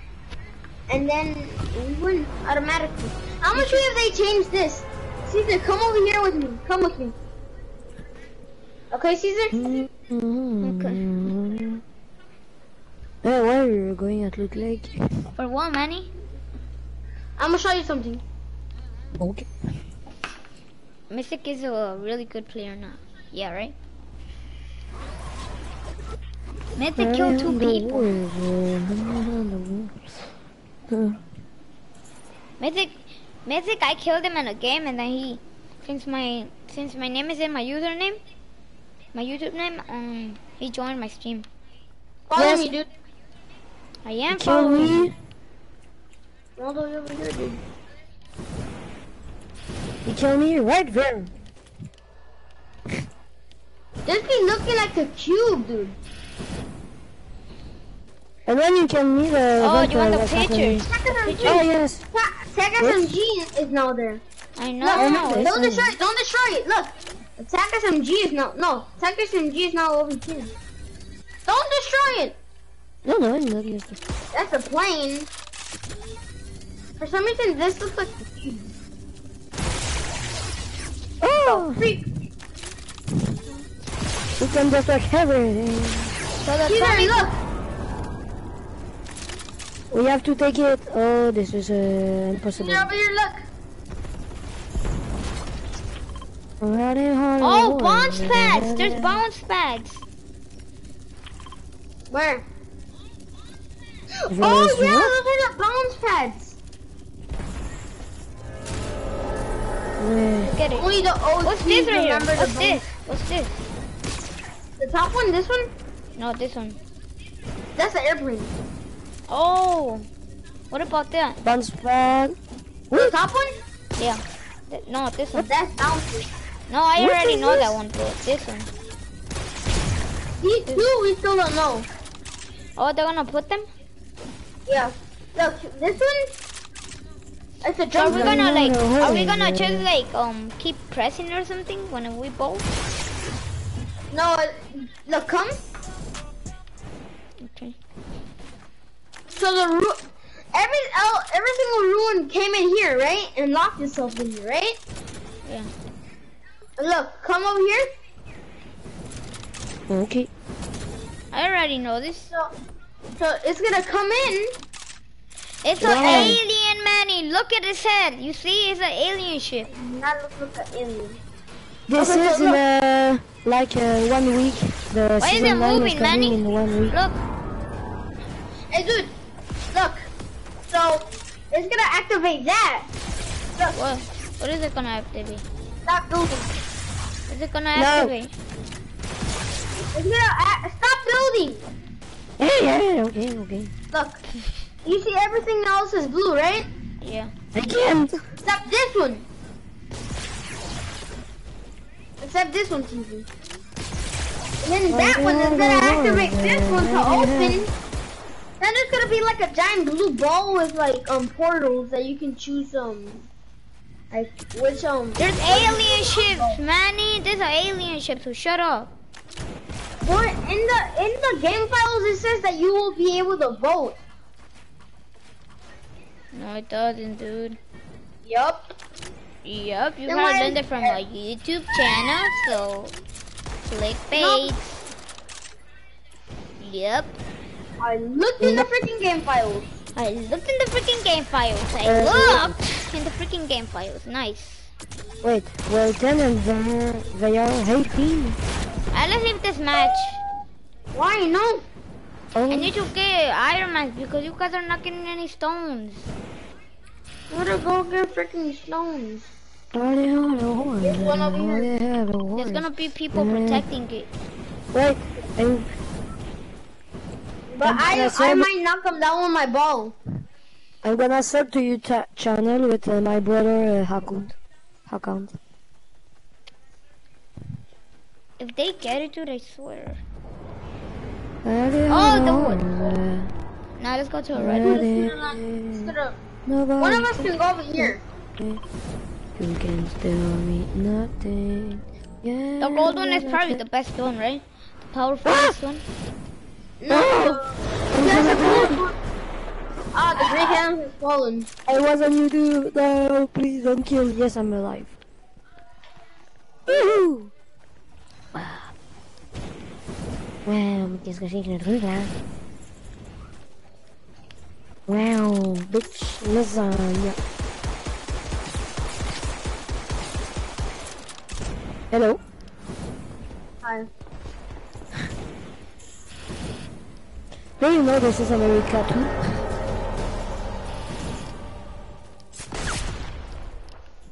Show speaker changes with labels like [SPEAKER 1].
[SPEAKER 1] And then we win automatically. How much have they changed this? Caesar, come over here with me. Come with me. Okay, Caesar?
[SPEAKER 2] Mm-hmm. Hey, where are you going at look like?
[SPEAKER 3] for what, Manny?
[SPEAKER 1] I'm gonna show you something.
[SPEAKER 2] Okay.
[SPEAKER 3] Mystic is a really good player now. Yeah, right? Mythic killed two people. Mythic, Mythic, I killed him in a game, and then he, since my since my name is in my username, my YouTube name, um, he joined my stream.
[SPEAKER 1] Follow
[SPEAKER 2] Yes.
[SPEAKER 1] me, dude.
[SPEAKER 3] I am
[SPEAKER 2] Kill
[SPEAKER 3] following.
[SPEAKER 2] me.
[SPEAKER 1] Ronaldo, you over here, dude.
[SPEAKER 2] You kill me right there.
[SPEAKER 1] This be looking like a cube, dude.
[SPEAKER 2] And then you can me the.
[SPEAKER 3] Oh, you want the
[SPEAKER 2] what's
[SPEAKER 3] pictures?
[SPEAKER 2] Oh yes.
[SPEAKER 1] Attack SMG is now there.
[SPEAKER 3] I
[SPEAKER 1] Look,
[SPEAKER 3] know.
[SPEAKER 2] this
[SPEAKER 1] don't destroy it, don't destroy it. Look, attack SMG is now, no, attack SMG is now over here. Don't destroy it.
[SPEAKER 2] No, no, I'm not used to.
[SPEAKER 1] That's a plane. For some reason, this looks like a. Oh.
[SPEAKER 2] oh,
[SPEAKER 1] Freak.
[SPEAKER 2] you can destroy everything.
[SPEAKER 3] So the
[SPEAKER 1] Caesar, look.
[SPEAKER 2] We have to take it. Oh, this is uh, impossible.
[SPEAKER 1] Caesar, over here, look.
[SPEAKER 3] oh, bounce pads. There's bounce pads.
[SPEAKER 1] Where?
[SPEAKER 2] There's
[SPEAKER 1] Oh yeah,
[SPEAKER 2] what?
[SPEAKER 1] those are the bounce pads.
[SPEAKER 2] Where?
[SPEAKER 3] Look at it.
[SPEAKER 1] Only the OGs
[SPEAKER 3] What's this right here?
[SPEAKER 1] remember
[SPEAKER 3] What's this? What's this?
[SPEAKER 1] The top one, this one,
[SPEAKER 3] No, this one.
[SPEAKER 1] that's the airplane.
[SPEAKER 3] Oh, what about that?
[SPEAKER 2] Bounce pad.
[SPEAKER 1] The top one,
[SPEAKER 3] Yeah. Th- No, this one.
[SPEAKER 1] that's bounces.
[SPEAKER 3] No, I
[SPEAKER 2] What
[SPEAKER 3] already know
[SPEAKER 2] this?
[SPEAKER 3] that one, but this one.
[SPEAKER 1] These two, we still don't know.
[SPEAKER 3] Oh, they're gonna put them?
[SPEAKER 1] Yeah. Look, this one, it's a
[SPEAKER 3] So are we gonna like, are we gonna just like, um, keep pressing or something when we both?
[SPEAKER 1] No, look, come. So the ru- every el- every single ruin came in here, right, and locked itself in here, right?
[SPEAKER 3] Yeah.
[SPEAKER 1] Look, come over here.
[SPEAKER 2] Okay.
[SPEAKER 3] I already know this.
[SPEAKER 1] So, so it's gonna come in.
[SPEAKER 3] It's an
[SPEAKER 2] Wow.
[SPEAKER 3] alien, Manny. Look at his head. You see, it's an alien ship.
[SPEAKER 1] Not look, look at alien.
[SPEAKER 2] This
[SPEAKER 1] Okay, so
[SPEAKER 2] is in uh, like uh, one week. The
[SPEAKER 3] Why is it moving,
[SPEAKER 2] coming
[SPEAKER 3] Manny?
[SPEAKER 2] in one week.
[SPEAKER 3] Look.
[SPEAKER 1] Hey, dude, look. So it's gonna activate that. Look,
[SPEAKER 3] What? What is it gonna activate?
[SPEAKER 1] stop building.
[SPEAKER 3] Is it gonna
[SPEAKER 2] No.
[SPEAKER 3] activate?
[SPEAKER 1] It's gonna a- stop building.
[SPEAKER 2] Hey, yeah, okay, okay.
[SPEAKER 1] Look, you see everything else is blue, right?
[SPEAKER 3] Yeah.
[SPEAKER 2] I can't.
[SPEAKER 1] Except this one. Except this one, TV. And then that one is gonna activate this one to open. Then there's gonna be like a giant blue ball with like um portals that you can choose um like which um
[SPEAKER 3] There's alien ships, Manny. There's an alien ship, so shut up.
[SPEAKER 1] But in the in the game files it says that you will be able to vote.
[SPEAKER 3] No, it doesn't, dude.
[SPEAKER 1] Yup.
[SPEAKER 3] Yep, you
[SPEAKER 1] Then
[SPEAKER 3] gotta learn it from my YouTube channel, so clickbait. Yep.
[SPEAKER 1] I looked in the freaking game files.
[SPEAKER 3] I looked in the freaking game files. I
[SPEAKER 2] Uh,
[SPEAKER 3] looked in the freaking game files. Nice.
[SPEAKER 2] Wait, well then and there they are hating.
[SPEAKER 3] I let's leave this match.
[SPEAKER 1] Why no?
[SPEAKER 2] Oh,
[SPEAKER 3] I need to get Iron Man because you guys are not getting any stones.
[SPEAKER 1] Where to go get freaking stones?
[SPEAKER 2] they had a horse.
[SPEAKER 1] There's one over
[SPEAKER 2] Oh,
[SPEAKER 1] here.
[SPEAKER 2] had a
[SPEAKER 3] There's gonna be people protecting it.
[SPEAKER 2] Wait, I'm,
[SPEAKER 1] But
[SPEAKER 2] I'm
[SPEAKER 1] I
[SPEAKER 2] gonna
[SPEAKER 1] I
[SPEAKER 2] sub-
[SPEAKER 1] might knock him down with my ball.
[SPEAKER 2] I'm gonna sub to your ta- channel with uh, my brother uh, account. Account.
[SPEAKER 3] If they get it, dude, I swear.
[SPEAKER 2] Oh,
[SPEAKER 3] the wood. Now let's go to a red one.
[SPEAKER 1] One of us can go over here.
[SPEAKER 2] You can still me nothing. Yeah.
[SPEAKER 3] The gold one is probably the best one, right? The powerful one.
[SPEAKER 1] No. There's a gold one. Ah, the great hand has fallen.
[SPEAKER 2] I was on YouTube. No, please don't kill. Yes, I'm alive. Woohoo! Wow, qu'est-ce que c'est que le truc là? Wow, bitch, lasagna. Hello.
[SPEAKER 1] Hi.
[SPEAKER 2] Do you know this is America too?